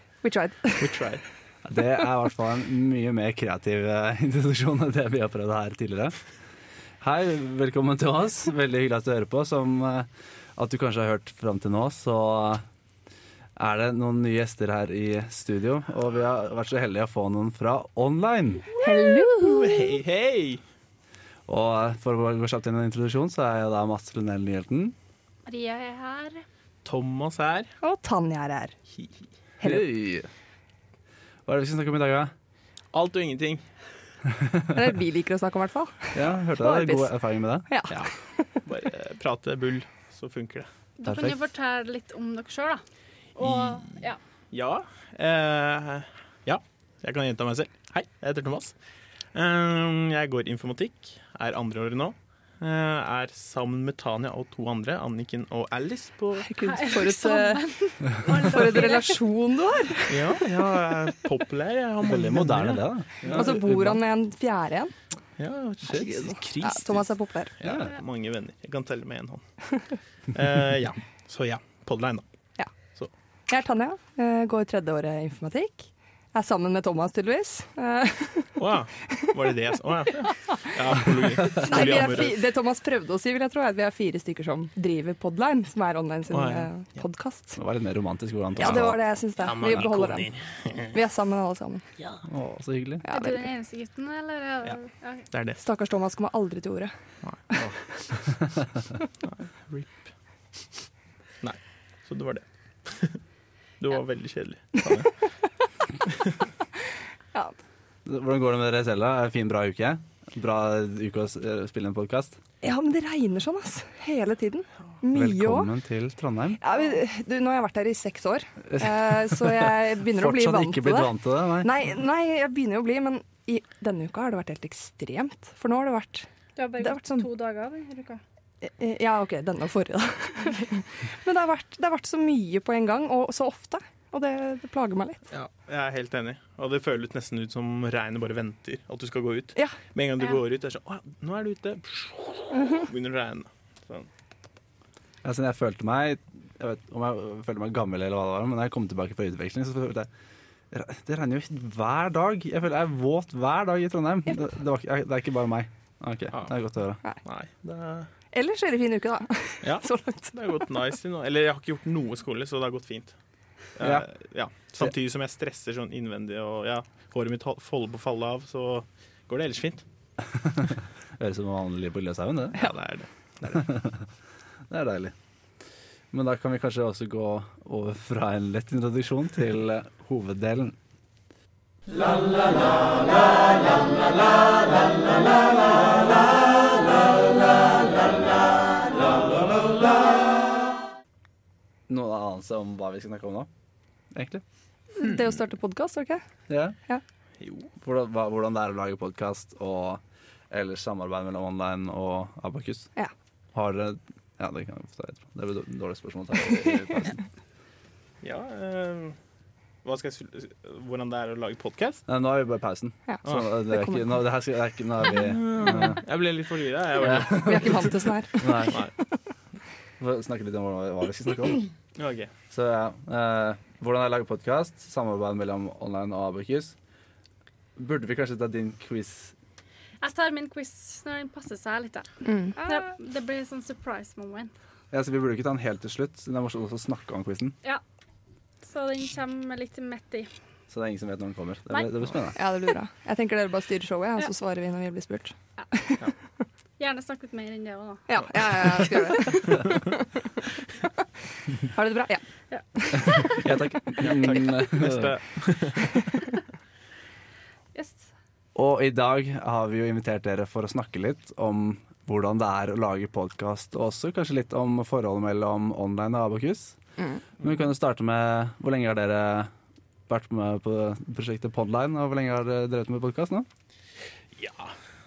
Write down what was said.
We tried. We tried. Det er i hvert fall en mye mer kreativ eh, institusjon enn det vi har prøvd her tidligere. Hei, velkommen til oss. Veldig hyggelig at du hører på. Som eh, at du kanskje har hørt fram til nå, så eh, er det noen nye gjester her i studio. Og vi har vært så heldige å få noen fra online. Hello! Hei, hei! Og eh, for å gå kjapt inn i en introduksjon, så er jeg da Mats Lundell Nyhjelten. Maria er her. Thomas her. Og Tanja er her. Hi, hi. Hello. Hei. Hva er det vi skal snakke om i dag, da? Alt og ingenting. Det er det vi liker å snakke om, i hvert fall. Ja, hørte jeg det. Sparepiss. God erfaring med det. Ja. Bare prate bull, så funker det. Du Perfekt. kan jo fortelle litt om dere sjøl, da. Og ja. Ja. Eh, ja, jeg kan gjenta meg selv. Hei, jeg heter Thomas. Eh, jeg går informatikk, er andre året nå. Eh, er sammen med Tanja og to andre, Anniken og Alice, på Herregud, Her er for vi et, eh, sammen. for et relasjon du har! Ja, ja jeg er populær. Jeg har Veldig moderne, det. da. Og så bor han med en fjerde en. Ja, shit. Ja, Thomas er populær. Ja, mange venner. Jeg kan telle med én hånd. Eh, ja. Så ja, podline, da. Jeg er Tanja, eh, går tredje året i informatikk. Er sammen med Thomas, tydeligvis. Eh, Å ja. Var det det jeg sa? Å ja. ja poly- Nei, vi er polyamorøs. fi, det Thomas prøvde å si, vil jeg tro, er at vi er fire stykker som driver Podline, som er online sin Å, ja. eh, podkast. Det var litt mer romantisk hvordan Ja, det var det jeg syns. det. Ja, Vi mange beholder den. koner. Vi er sammen, alle sammen. Å, så hyggelig. Ja, er du det er den bra. eneste gutten, eller? eh, Ja. Ja. Det er det. Stakkars Thomas kommer aldri til ordet. RIP. Nei, så det var det. Du var veldig kjedelig. Tanja. Ja. Hvordan går det med dere selv? da? Er det Fin, bra uke? Bra uke å s- eh, spille en podkast? ja, men det regner sånn, ass. Hele tiden. Mye òg. Velkommen til Trondheim. Ja, men, du, nå har jeg vært her i seks år, eh, så jeg begynner å bli Fortsatt vant ikke til blitt det. vant til det, nei. Nei, nei, jeg begynner jo å bli, men i denne uka har det vært helt ekstremt. For nå har det vært Du har bare Det har gått vært sånn- to dager denne uka. eh, Ja, OK, denne og forrige, da. Men det har, vært, det har vært så mye på en gang, og så ofte. Og det, det plager meg litt. Ja, jeg er helt enig. Og det føles nesten ut som regnet bare venter at du skal gå ut. Ja. Med en gang du Ja. går ut, det er sånn Å ja, nå er du ute. Begynner å regne. Sånn. Altså, jeg følte meg Jeg vet om jeg følte meg gammel, eller hva det var, men da jeg kom tilbake fra utveksling, så følte jeg Det regner jo hver dag. Jeg føler jeg er våt hver dag i Trondheim. Det, det, var, ikke- det er ikke bare meg. Ok, Ja. Det er godt å høre. Nei, det er, Ellers er det fin uke, da. Ja. Så langt. det har gått nice til nå. Eller jeg har ikke gjort noe skole, så det har gått fint. Eh, Ja. ja. Samtidig som jeg stresser sånn innvendig og ja, håret mitt hol- holder på å falle av, så går det ellers fint. Høres ut som vanlig liv på Lilleshaugen, det. Ja, det er det. Det er deilig. Men da kan vi kanskje også gå over fra en lett introduksjon til eh, hoveddelen. Noen anelse om hva vi skal snakke om nå, egentlig? Mm. Det å starte podkast, OK? Ja. Jo. Hvordan, hva, hvordan det er å lage podkast og ellers samarbeid mellom online og Abakus? Ja. Har dere Ja, det kan jeg få ta etterpå. Det blir dår- dårlig spørsmål. å ta i pausen. Ja, eh, hva skal jeg, sl- hvordan det er å lage podkast? Nei, nå er vi bare i pausen. Ja. Så det er det kommer. ikke, nå, det her skal, det er ikke, nå er vi Jeg ble litt forvirra. Jeg var Ja. litt- Vi er ikke vant til sånn her. Nei. Nei. Får snakke litt om hva, hva vi skal snakke om. Ok. Så ja, eh, Hvordan jeg lager podkast, samarbeid mellom online og Abakus. Burde vi kanskje ta din quiz? Jeg tar min quiz når den passer seg litt. Da. Mm. Det, det blir sånn surprise moment. Ja, så Vi burde ikke ta den helt til slutt. siden Det er morsomt også å snakke om quizen. Så den kommer litt midt i. Så det er ingen som vet når den kommer. Det Nei. blir, det blir spennende. Ja, det blir bra. Jeg tenker dere bare styrer showet, ja, og så svarer vi når vi blir spurt. Gjerne snakk litt mer enn det òg, da. Ja, ja, ja, jeg skal gjøre det. Har dere det bra? Ja. Ja, takk. Mm. Neste. Yes. Og i dag har vi jo invitert dere for å snakke litt om hvordan det er å lage podkast, og også kanskje litt om forholdet mellom online og Abakus. Mm. Men vi kan jo starte med Hvor lenge har dere vært med på prosjektet Podline, og hvor lenge har dere drevet med podkast nå? Ja.